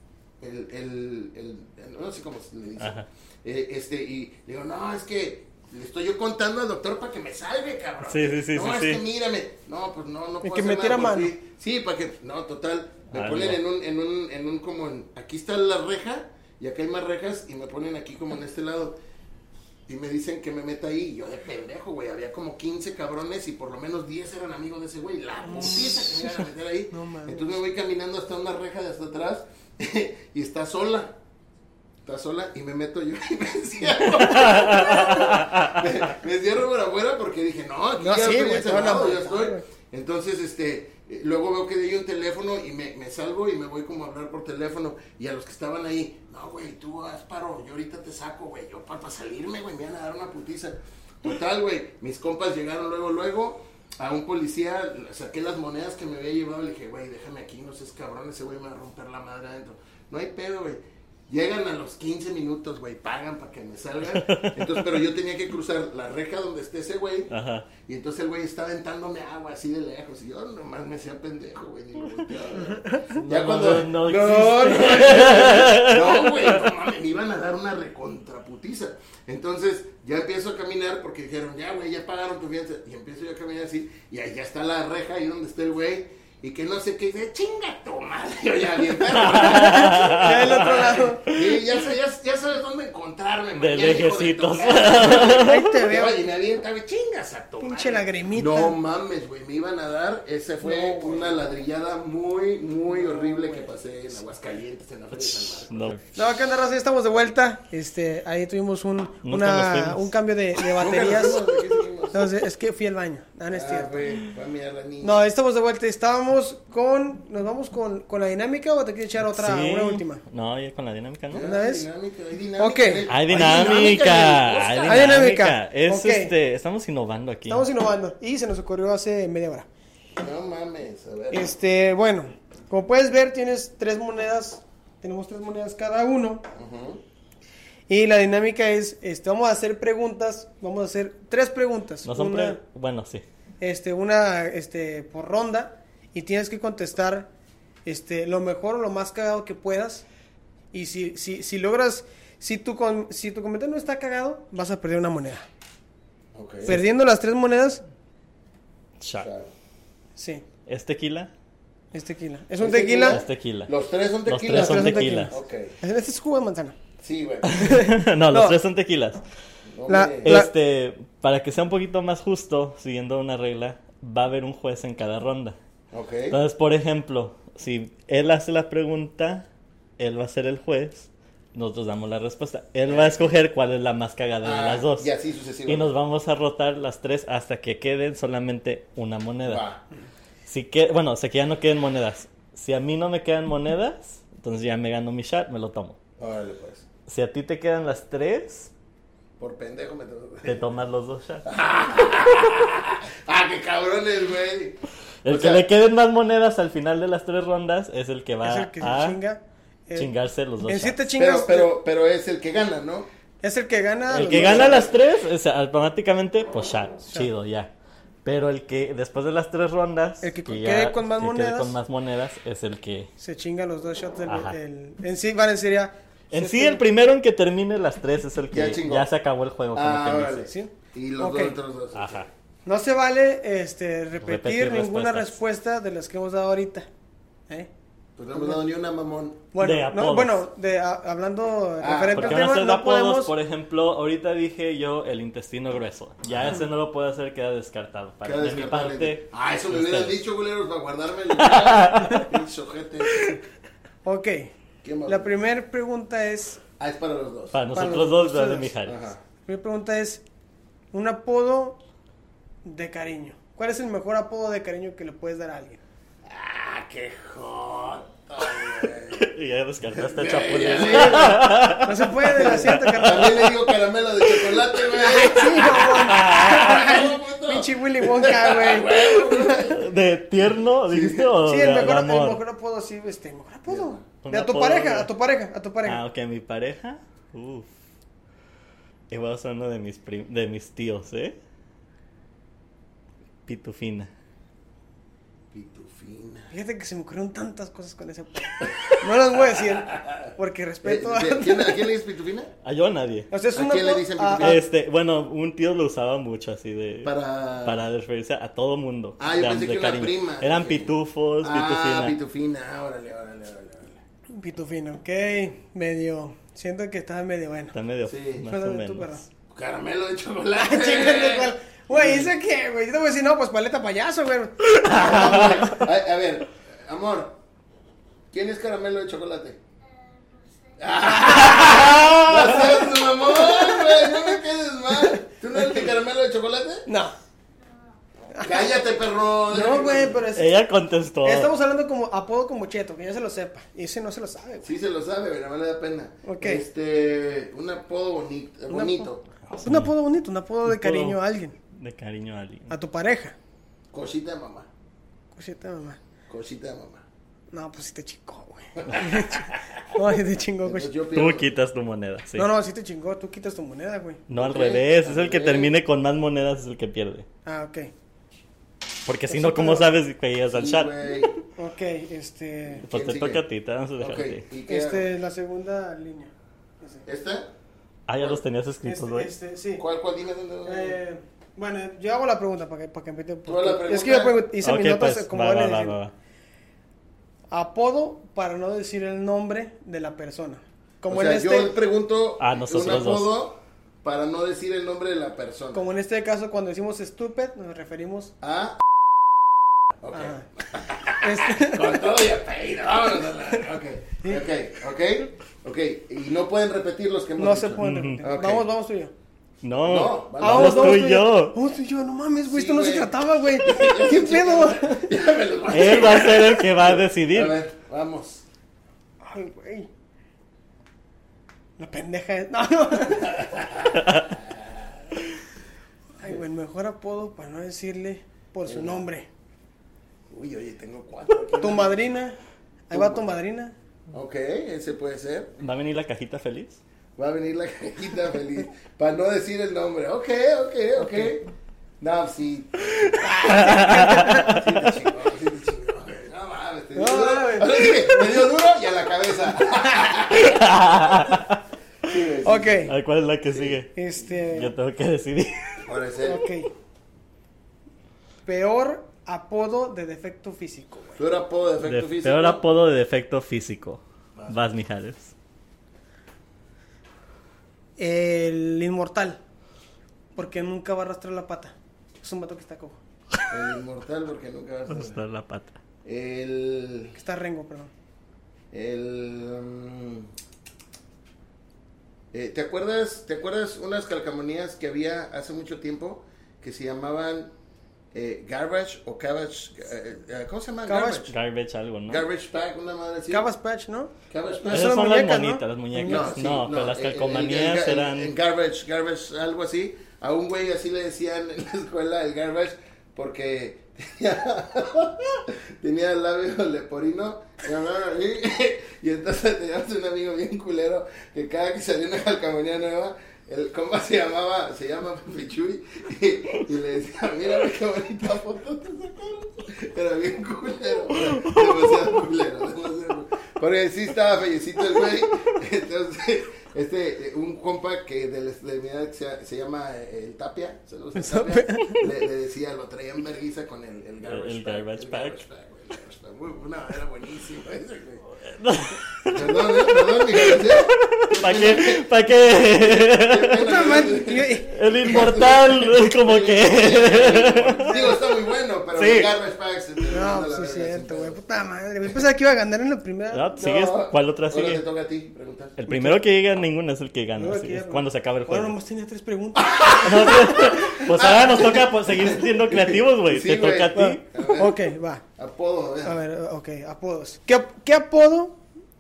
el, el, el- no sé cómo se le dice, Ajá. Eh, este, y le digo, no, es que le estoy yo contando al doctor para que me salve, cabrón. Sí, sí, sí, No, sí, es sí. que mírame. No, pues no, no Y puedo que hacer me nada tira por mano. ti. Sí, para que, no, total, me Ah, ponen no. en un, en un, en un, como en, aquí está la reja, y acá hay más rejas, y me ponen aquí como en este lado. Y me dicen que me meta ahí. y Yo de pendejo, güey. Había como 15 cabrones y por lo menos 10 eran amigos de ese güey. La putiza que me iban a meter ahí. No mames. Entonces me voy caminando hasta una reja de hasta atrás y está sola. Está sola y me meto yo y me encierro. me, me encierro por afuera porque dije, no, aquí No, ya sí, estoy güey, te van a encerrado, ya matar, estoy. güey. Entonces, este, eh, luego veo que hay un teléfono y me, me salgo y me voy como a hablar por teléfono. Y a los que estaban ahí, no, güey, tú haz paro, yo ahorita te saco, güey, yo para salirme, güey, me van a dar una putiza. Total, güey, mis compas llegaron luego, luego. A un policía le saqué las monedas que me había llevado y le dije, güey, déjame aquí, no seas cabrón, ese güey me va a romper la madre adentro. No hay pedo, güey. Llegan a los 15 minutos, güey, pagan para que me salgan. Entonces, pero yo tenía que cruzar la reja donde esté ese güey. Ajá. Y entonces el güey está aventándome agua así de lejos. Y yo nomás me hacía pendejo, güey. Ni lo volteaba, güey. ya No, cuando. no, no no, no, no, güey. No mames, me iban a dar una recontraputiza. Entonces ya empiezo a caminar porque dijeron, ya, güey, ya pagaron tu fianza. Y empiezo yo a caminar así. Y ahí ya está la reja, ahí donde está el güey. Y que no sé qué, y dice, chinga tu madre. Yo ya bien perro. Ya del otro lado. Sí, ya, sé- ya- ya sabes dónde encontrarme, man. De Ya dejo lejecitos. tocar. Ahí te veo. Oye, me avienta, güey, chingas a tu Pinche madre. lagrimita. No mames, güey, me iban a dar. Esa fue una ladrillada muy, muy horrible que pasé en Aguascalientes, en la Feria de San Marcos. No. No, ¿qué onda, Raza? Ya estamos de vuelta. Este, ahí tuvimos un, una- nos fuimos. un cambio de, de baterías. Entonces, es que fui al baño. No, no es Ah, cierto. güey, va a mirar la niña. No, estamos de vuelta. Estábamos con. ¿Nos vamos con, con la dinámica o te quieres echar otra, Sí. una última? No, ya con la dinámica, ¿no? Ah, ¿una vez? dinámica, hay dinámica. Ok. Hay dinámica, dinámica en hay el dinámica. Hay dinámica. Es Ok. este, estamos innovando aquí. Estamos innovando. Y se nos ocurrió hace media hora. podcast. No mames, a ver. Este, bueno, como puedes ver, tienes tres monedas. Tenemos tres monedas cada uno. Ujú. Y la dinámica es: este, vamos a hacer preguntas. Vamos a hacer tres preguntas. No son Una- pre- Bueno, sí. este, una este, por ronda y tienes que contestar este, lo mejor o lo más cagado que puedas. Y si, si, si logras, si tu, com- si tu comentario no está cagado, vas a perder una moneda. Ok. Perdiendo las tres monedas, Shot. Claro. sí, ¿Es tequila? es tequila. Es un ¿Es tequila. Es tequila. Los tres son Los tres tequilas. son Los tres son tequilas. Ok. Este es jugo de manzana. Sí, güey. no, los No. tres son tequilas. No La- me- la- Este, para que sea un poquito más justo, siguiendo una regla, va a haber un juez en cada ronda. Ok. Entonces, por ejemplo, si él hace la pregunta, él va a ser el juez, nosotros damos la respuesta. Él va a escoger cuál es la más cagada de Ah, las dos. Y así sucesivamente. Y nos vamos a rotar las tres hasta que queden solamente una moneda. Va. Si que, bueno, o sea que ya no queden monedas. Si a mí no me quedan monedas, entonces ya me gano mi shot, me lo tomo. Órale, pues. Si a ti te quedan las tres, Por pendejo me tengo te tomas los dos shots. ¡Ah, qué cabrones, güey! El O que sea- le queden más monedas al final de las tres rondas es el que va Es el que se a chinga. Eh, chingarse los dos. en shots. siete chingas, eh, Pero, pero, pero es el que gana, ¿no? es el que gana. El los que dos. gana las tres, o sea, automáticamente, pues ya, chido, ya. Pero el que después de las tres rondas, El que quede con más que quede monedas. con más monedas es el que. Se chinga los dos shots del. Ajá. el- en sí, vale, sería. En se- sí, el primero en que termine las tres es el que Ya ya, chingó. se acabó el juego. como Ah, quien dice. Ah. órale. Sí. Y los Ok. dos otros dos. Ajá. No se vale este, repetir Repetir ninguna respuestas. respuesta de las que hemos dado ahorita. ¿eh? Pues no hemos dado ni una mamón. Bueno, De no, apodos. bueno de, a- hablando Ah, referente al Porque van a tema, ser no apodos, podemos. por e- ejemplo, ahorita dije yo el intestino grueso. Ya ese no lo puedo hacer, queda descartado. Para Queda de mi descartable. parte. Este. Ah, eso me ustedes. hubieras dicho, culeros, para guardarme el Pinche ojete. Ok. ¿Qué más? La primera pregunta es: Ah, es para los dos. Para Para nosotros los- dos, la de ustedes. Mijares. Ajá. la primera pregunta es un apodo de cariño. ¿Cuál es el mejor apodo de cariño que le puedes dar a alguien? Ah, qué joto, güey. Y ya descartaste a Ya, ya Chapulín. le digo. No se puede, de la sienta, carnal. También le digo caramelo de chocolate, güey. Sí, no, Ah, güey. Pinche Willy Wonka, güey. ¿De tierno dijiste o Sí, de, el de mejor, el amor? mejor apodo, sí, este, el mejor apodo. Un De a tu apodo, pareja, güey. a tu pareja, a tu Ah, pareja. ok, mi pareja. Uf. Igual son uno de mis, prim- de mis tíos, ¿eh? Pitufina. Pitufina. Fíjate que se me ocurrieron tantas cosas con ese apodo. No las voy a decir, porque Eh, respeto a... ¿de- ¿Quién a quién le dices pitufina? A Ah, yo a nadie. O sea, es ¿A un quién le apodo- dicen a- pitufina? a- Este, bueno, un tío lo usaba mucho así de... Para. para referirse a todo mundo. Ah, yo De- pensé de que una cariño. prima. Eran Ok. pitufos, Ah, pitufina. pitufina. Órale, órale, órale. órale. Pitufina, ok. Medio. Siento que estaba medio bueno. Está medio Sí. más o Suéltame tú, menos. Caramelo de perro. Chingate, chocolate. cuál- Güey, ¿eso qué, güey? Yo te voy a decir, no, pues paleta payaso, güey. a, a ver, amor, ¿quién es caramelo de chocolate? ¡Ah! ¡No seas tu mamón, güey! ¡No me quedes mal! ¿Tú no eres de caramelo de chocolate? No. Cállate, perro. No, güey, pero es- Ella contestó. estamos hablando como apodo como Cheto, que ya se lo sepa. Y ese no se lo sabe, güey. Sí se lo sabe, pero no le da pena. Ok. Este, un apodo bonito. Un bonito. Un apodo bonito, un apodo de Un cariño apodo. a alguien, De cariño a alguien. Ah, a tu pareja. Cosita de mamá. Cosita, mamá. Cosita de mamá. No, pues sí te chingó, güey. no, sí te chingó, pues. Entonces Tú güey. yo pienso- quitas tu moneda, sí. No, no, sí te chingó. Tú quitas tu moneda, güey. No, al Ok, revés. Es al el que revés. termine con más monedas es el que pierde. Ah, ok. Porque si Eso no, ¿cómo creo. sabes que llegas al Sí, chat? güey. Ok, este. Pues ¿Quién te sigue? toca a ti, te vamos a dejar Ok, a ti. ¿y qué Este, la segunda línea. Ese. hago? ¿Esta? Ah, ya los tenías escritos, Este, güey. este, sí. ¿Cuál, cuál? Dime dónde- dónde. Eh, bueno, yo hago la pregunta para que, para que empiece. Tú haz la pregunta. Es que yo pregun- hice Ok, mis notas pues, como va, van a va, va, decir. va, va. Apodo para no decir el nombre de la persona. Como, o sea, en este, yo pregunto Ah, nosotros un dos. apodo para no decir el nombre de la persona. como en este caso, cuando decimos stupid, nos referimos Ah. Ok. a. Este- Con todo y apellido. Vámonos. a la- Ok. Ok. Ok. Ok. Y no pueden repetir los que hemos no se Mm. dicho. pueden repetir. Ok. Vamos, vamos tú y yo. No, No, no, Ah, vamos tú y yo. Vamos tú y yo, no mames, güey, Sí, esto no se güey. trataba, güey. ¿Qué pedo? Ya me los voy a- Él va a ser el que va a A decidir. ver, vamos. Ay, güey. La pendeja es. No, no. Ay, güey, mejor apodo para no decirle por su nombre. Uy, oye, tengo cuatro. aquí. Tu madrina. Ahí va tu madrina. Ok, ese puede ser. ¿Va a venir la cajita feliz? Va a venir la cajita feliz. Para no decir el nombre. Ok, ok, ok. No, sí. sí te chingó, sí te chingó, güey. No mames, te dio No duro. mames. Ahora sí que Me dio duro y a la cabeza. Sí, güey, sí. Ok. A ver, ¿Cuál es la que sigue? Yo Este. tengo que decidir. Ahora es él. Ok. Peor apodo de defecto físico, güey. Peor apodo de efecto De- físico. peor apodo de defecto físico. Vas, Mijares. El inmortal. Porque nunca va a arrastrar la pata. Es un vato que está cojo. El inmortal porque nunca vas a Vamos a estar. dar la pata. El. Que está rengo, perdón. El. mm, eh, ¿Te acuerdas? ¿Te acuerdas unas calcamonías que había hace mucho tiempo que se llamaban eh, garbage o cabbage? eh, eh, ¿Cómo se llama? Cabbage. Garbage algo, ¿no? Garbage pack, una madre así. Cabas Patch, ¿no? Cabbage Esas Son son las las muñecas, ¿no? monitas, las muñecas. No, sí, eh, pero las en- en- en- calcomanías en- eran... en garbage, garbage, algo así. A un güey así le decían en la escuela el garbage porque tenía, tenía el labio leporino. y hablaba así, Y entonces teníamos un amigo bien culero que cada que salía una calcamonía nueva, el compa se llamaba, se llama Pichuy y, y le decía, mira qué bonita foto te sacaron. Era bien culero, demasiado culero, demasiado culero. Porque sí estaba fellecito el güey. Entonces, este, eh, un compa que de, la- de mi edad se, se llama eh, el Tapia, saludos al Tapia, le, le decía, lo traía en vergüenza con el, el garbage El pack. garbage el pack. garbage pack, güey, el garbage pack. Muy- Una manera buenísima ese güey. Perdón, eh, perdón, mi gracia. ¿Para qué? ¿Para qué? Puta madre. Yo- El inmortal es como que... Digo, está muy bueno, pero Sí. el garbage pack se te manda No, a la sí, verga es sin cierto, güey. pedo. Puta madre, güey. Pensaba que iba a ganar en la primera. No, ¿Sigues? No, ¿Cuál otra ahora sigue? te toca a ti preguntar. El primero que llega a ninguno es el que Luego gana. así aquí es ya- cuando se acaba el Ahora juego. Ah, nomás tenía tres preguntas. Pues ahora nos toca pues, seguir siendo creativos, güey. Sí, Te güey. toca a ti. A ver, ok, va. Apodo, A a ver. ver, ok, apodos. ¿Qué, ap- qué apodo